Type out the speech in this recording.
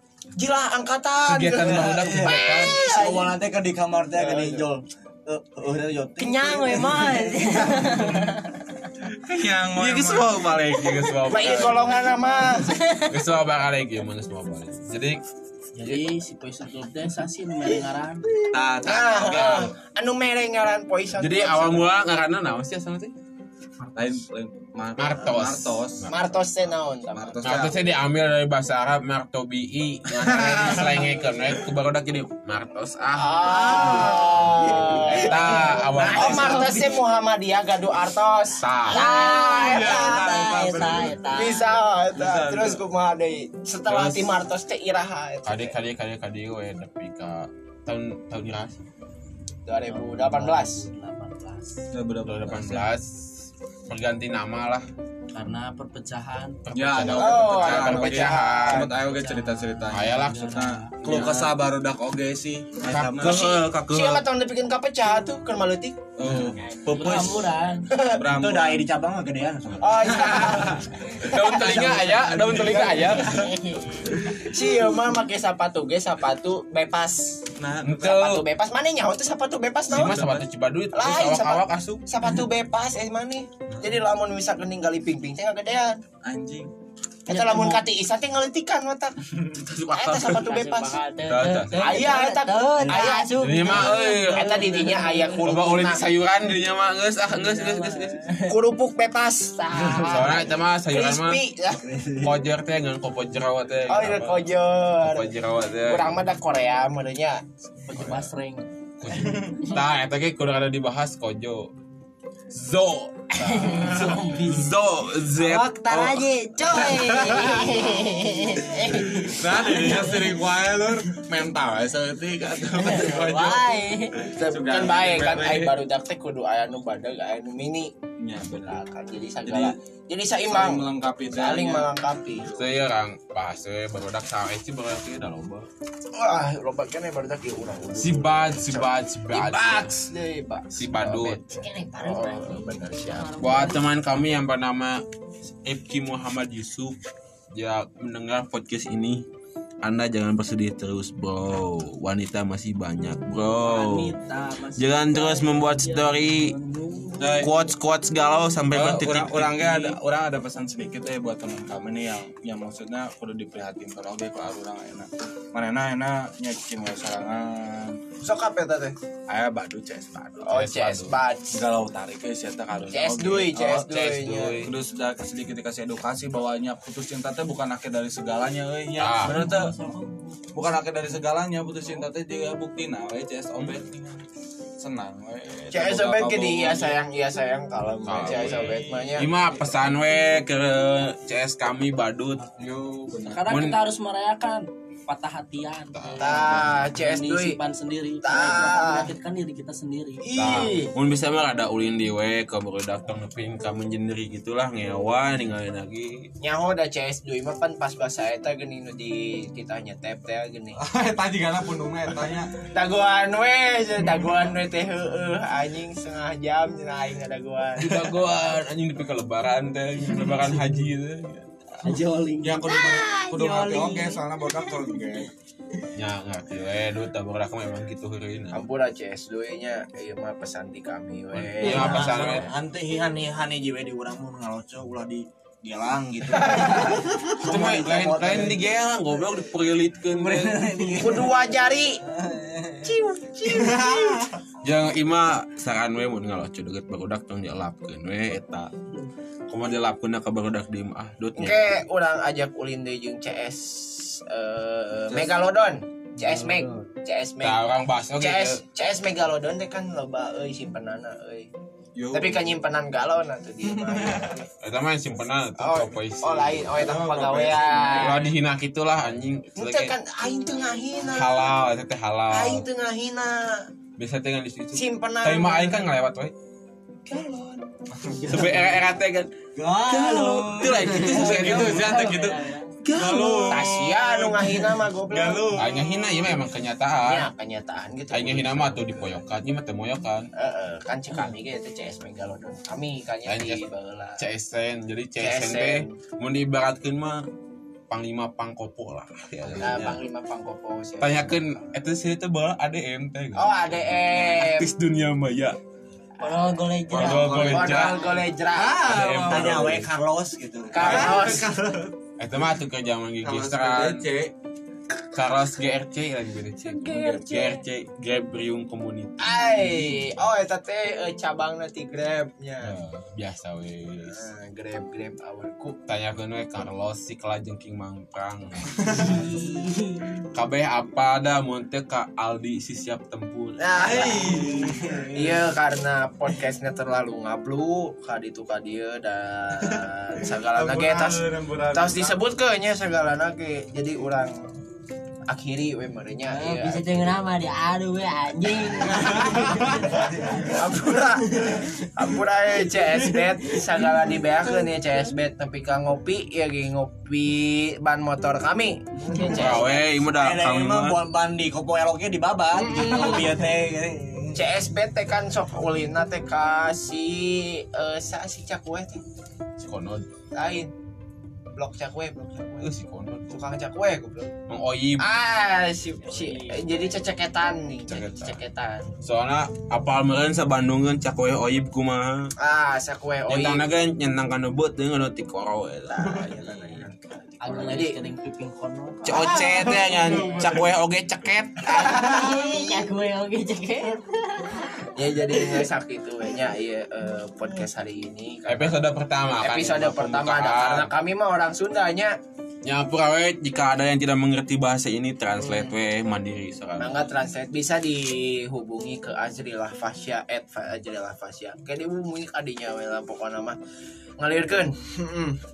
Jilah angkatan. Kegiatan barudak kegiatan. Awal nanti ke di kamar teh ke di jol. Eh, eh, udah, jol. Kenyang we mah. Yang Iya, geus mau balik, geus mau Ma balik. ieu golongan mah. Geus mau balik ya, mun geus mau balik. Jadi Jadi si Poison Club teh sasi nu mere ngaran. Tah, tah. Ah. Nah, eh, anu mere ngaran Poison Jadi Club. awal mula karena naon sih asal teh? Nah, Lain lain Mar- Martos. Martos. Martos teh naon tama. Martos. Marto saya diambil dari bahasa Arab martobii. Slengekeun we ku barudak jadi martos ah. Ah. Iya, Oh. Eta Nah, awal Nah, Oh, Martos teh Muhammadiyah gaduh Artos. Tah. Ah, eta, iya, eta, eta, eta, eta, bener. eta. bisa eta. terus kumaha deui Setelah Terus. tim Martos teh iraha eta. Kade kade kade kade we tapi ka tahun tahun ira sih. 2018 18 2018 berganti nama lah. karena perpecahan. Ya, ada Oh, perpecahan, ada oge. Perpecahan. Sempat ayo ge cerita-ceritanya. Ayalah Nah, keluh kesah barudak oge sih. kakeuh kakeuh. siapa tahun dibikin kapecah tuh keur maleutik Iya. Oh, Berhamburan. Itu Brambo. dai di cabang mah gedean. soalnya. oh iya Daun telinga aya, daun telinga aya. si ieu mah make sepatu ge sepatu bebas Nah, sepatu Henteu. bebas mana nyaho teh sepatu bebas Si naon Mas sepatu Cibaduit, terus Lain, awak-awak asup. sepatu bebas eh mana jadi lamun misalkan ninggali ping-ping teh gedean anjing. eta lamun kati isa teh ngalentikan watak eta sepatu bebas Aya, eta. Aya, asup. Ini mah euy. eta di dinya aya Loba kerupuk ulah di na- sayuran dirinya mah geus ah geus geus geus geus. kerupuk bebas Ah. Soalnya itu mah sayuran mah crispy kojer teh ngan kopo jerawat teh. oh iya kojor Kopo jerawat teh. kurang mah da Korea modelnya Basreng. Tah eta Nah, ge kudu ada dibahas kojo. Zo. Zo Z. Waktar oh. aja, coy. Nah, dirinya sering wae lur mental ya seutik atuh. Why? kan baik kan ai baru teh kudu aya nu badag aya nu mini Ya, benar. Nah, kan jadi segala jadi saimbang melengkapi ya. teh. saling melengkapi Saya orang bahas we barudak sae sih barudak teh da loba. wah loba kene baru teh urang udah Si bad si bad si bad. Bats deh Bats. Si badut. Oh, bener siap Buat teman kami yang bernama Epki Muhammad Yusuf Ya mendengar podcast ini Anda jangan bersedih terus bro Wanita masih banyak bro Jangan terus membuat story Coy, Quotes-quotes galau sampai Oh, bertitik orang orang ge ada orang ada pesan sedikit ya buat teman kamu nih yang yang maksudnya kudu diprihatin kalau gue kalau orang enak mana enak nyakin wae sarangan sok apa eta teh aya badu CS badu oh CS Bats galau tarik ke sia teh kalau CS duit CS Oh, duit kudu sudah sedikit dikasih edukasi bahwanya putus cinta teh bukan akhir dari segalanya euy nya Ah. bener teh bukan akhir dari segalanya putus cinta teh juga bukti nah we CS obet senang we CS sobet ke di iya sayang iya sayang kalau mah CS sobet mah nya Iya, Ima pesan we ke CS kami badut yo bener Karena Mun- kita harus merayakan patah hatian. tah CS duit disimpan sendiri. Tah. Menyakitkan diri kita sendiri. Iya. ih Nah, Mun bisa mah ada ulin di we ke barudak tong neping ka menjenderi gitulah ngewa ninggalin lagi nyaho da CS duit mah pan pas bahasa eta geuning nu di kitanya tep teh geuning tadi kan pun nunggu tanya Daguan we, daguan we teh heueuh anjing setengah jam cenah aing ngadaguan. Dagoan anjing dipikir lebaran teh, lebaran haji teh. Joling. Ya Ah, kudu kudu ngerti oke soalnya bodak tuh oke. Ya ngerti we, duit tabung rakam emang gitu heureuna. Ampura CS duit nya ieu mah pesan di kami we. Iya apa salah we? Hante hihan-hihan hiji we di urang mun ngaloco ulah di gelang gitu. Cuma lain lain digelang goblok diperilitkeun. we. Kudu wajari. Jangan ima saran we mun ngaloco deukeut barudak tong dielapkeun we eta. Kumaha dielapkeun ka barudak diem ah dut nya. Engke urang ajak ulin deui jeung CS eh, Megalodon, CS Meg, CS Tah Meg. urang bahas oge. CS CS Megalodon teh kan loba euy simpenanna euy. Yo. Tapi kan nyimpenan galon atuh dia mah. Eta mah simpenan tuh Oh, propoisi. oh lain, oh eta mah Ulah pagawean. dihina kitu lah anjing. Itu Itu lagi kan aing teu ngahina. halal, eta teh Aing halal. teu ngahina. Biasa teh di situ. Simpenan. Tapi mah aing kan ngelewat we. Sampai era-era teh kan. Galau. Itu lah gitu sih kayak Iya, gitu sih teh gitu. Galau. Tasya nu ngahina mah goblok. Aing ngehina ieu mah emang Ya kenyataan. kenyataan gitu. Aing ngehina mah tuh dipoyokan, ieu mah teu moyokan. Heeh, kan cek kami ge teh CS Megalodon. Kami kan nya di Ah, baheula. CSN, jadi CSN. CSN teh mun diibaratkeun mah panglima pangkopo lah. Ya, Nah, ya. Panglima Pangkopo sih. Tanyakeun eta sih teh bae ADM teh. gitu. Oh, ADM. Artis dunia maya. Padahal golek Iya, Padahal golek Modal jalan. golejra. ADM. Tanya we Carlos gitu. Kaos. Eta mah tuh ke zaman gigisan. Karos GRC lain beda cek. GRC. GRC Gabrium Community. Ai, oh eta teh eh, cabangna ti Grab-nya. Eh, biasa wes. Nah, Grab Grab our cook. Tanyakeun we Carlos si kelajeng King Mangprang. Kabeh apa dah mun teu ka Aldi si siap tempur. Nah, iya karena podcastnya terlalu ngablu kadi itu kadi dan segala lagi tas tas disebut ke nya segala lagi jadi orang akhiri we merenya Oh, iya bisa denger nama dia aduh we anjing ampura ampura ya CS eh, bet segala dibeakeun ya CS bet tapi ka ngopi ya ge ngopi ban motor kami Ya, CS Rawe, ieu dah Ada kami yang mah mah. buat bandi, kopo eloknya dibabat. Kalau dia teh, CSB teh kan sok ulina teh ka si eh, sa si cakwe teh Si Konod. lain blok cakwe blok Eh cakwe si Konod. tukang cakwe goblok Mang Oyib. ah si si eh, jadi ceceketan nih Ceceketan. ceceketan Soalnya apal meureun sa Bandungeun cak we Oyib kumaha. ah sakwe oi Nyentang naga nyentang kana beut dengan roti koro eta. iya, aduh lagi kering piping kono COC teh ngan ya, cak we oge ceket. ya gue oke ceket ya jadi ngesak itu we nya iya eh, podcast hari ini Episode pertama kan. episode pertama ada karena kami mah orang Sundanya Nyapura we jika ada yang tidak mengerti bahasa ini translate we mandiri sekarang. mangga translate bisa dihubungi ke Azrilah Fasya at Fa- Azrilah Fasya kayak dihubungi kadinya we lah pokoknya mah ngalirkan